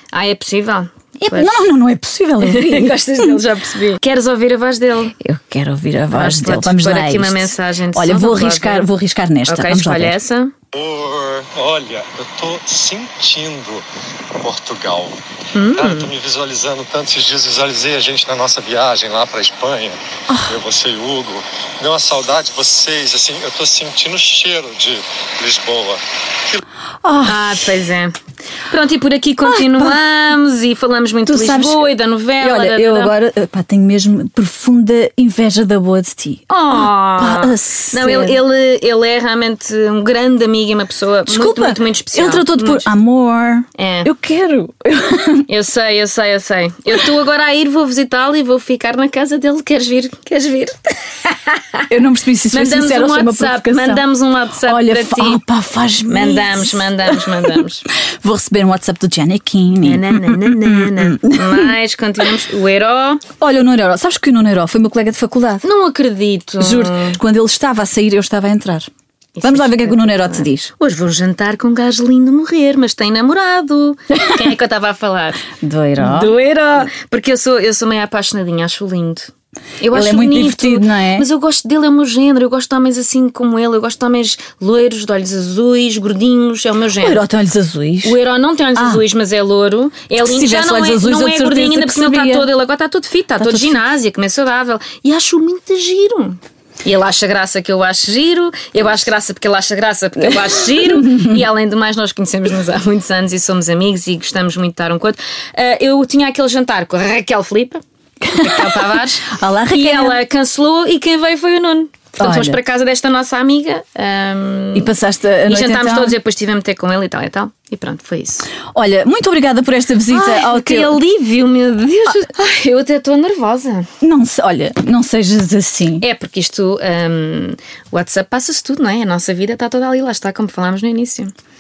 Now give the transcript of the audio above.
Ah, é possível. É- Pois. não, não, não é possível. Eu vi. Gostas dele, já percebi. Queres ouvir a voz dele? Eu quero ouvir a voz Vamos dele. lá, Vamos pôr lá. a aqui uma isto. mensagem de Olha, som, vou vamos lá arriscar, ver. vou arriscar nesta. ok, vamos lá escolhe ver. essa. Oi, Olha, eu tô sentindo Portugal. Cara, eu tô me visualizando tanto. Esses dias visualizei a gente na nossa viagem lá pra Espanha. Eu, você e o Hugo. Deu uma saudade de vocês, assim, eu tô sentindo o cheiro de Lisboa. Ah, pois é. Pronto, e por aqui continuamos e falamos muito Ah, Tu de sabes- Lisboa e da novela. E olha, da- eu da- agora eh, pá, tenho mesmo profunda inveja da boa de ti. Oh, pá, a não, sério. ele, ele, ele é realmente um grande amigo e uma pessoa Desculpa, muito, muito, muito especial. ele tratou-te por Muito. amor. É. Eu quero. Eu sei, eu sei, eu sei. Eu estou agora a ir, vou visitá-lo e vou ficar na casa dele. Queres vir? Queres vir? Eu não percebi se isso foi mandamos sincero um ou se foi uma WhatsApp, provocação. mandamos um WhatsApp Olha, para fa- ti. oh, pá, faz Mandamos, mandamos, mandamos. Vou receber um WhatsApp do Giannichini. Nananana. Mas continuamos. O Heró. Olha, o Nuno Euro. Sabes que o Nuno Euro foi meu colega de faculdade? Não acredito. Juro, quando ele estava a sair, eu estava a entrar. Vamos lá ver o que é que o Nuno Euro te diz. Hoje vou jantar com um gajo lindo morrer, mas tem namorado. Quem é que eu estava a falar? Do Euro. Do herói. Porque eu sou, eu sou meio apaixonadinha, acho lindo. Eu Ele acho é muito bonito, divertido, não é? Mas eu gosto dele, é o meu género. Eu gosto de homens assim como ele. Eu gosto de homens loiros, de olhos azuis, gordinhos. É o meu O género. Euro tem olhos azuis. O herói não tem olhos Ah. azuis, mas é louro. É lindo. Se Já tivesse não olhos é, azuis, eu não de é certeza gordinho, ainda que por cima está sabia. todo. Ele agora está todo fit, está, Está todo todo ginásio, comer saudável. E acho muito giro. E ele acha graça que eu acho giro, eu acho graça porque ele acha graça porque eu acho giro, e além do mais, nós conhecemos-nos há muitos anos e somos amigos e gostamos muito de estar um com o outro. Ah, eu tinha aquele jantar com a Raquel Filipa, Raquel Tavares, Olá, e Raquel. ela cancelou e quem veio foi o Nuno. Portanto, fomos Olha. para casa desta nossa amiga ah, E passaste a e noite jantámos então? todos e depois estive a meter com ele e tal e tal. E pronto, foi isso. Olha, muito obrigada por esta visita ao que teu... alívio, meu Deus. Ai, eu até estou nervosa. Não se... Olha, não sejas assim. É, porque isto, hum, o WhatsApp passa-se tudo, não é? A nossa vida está toda ali, lá está, como falámos no início.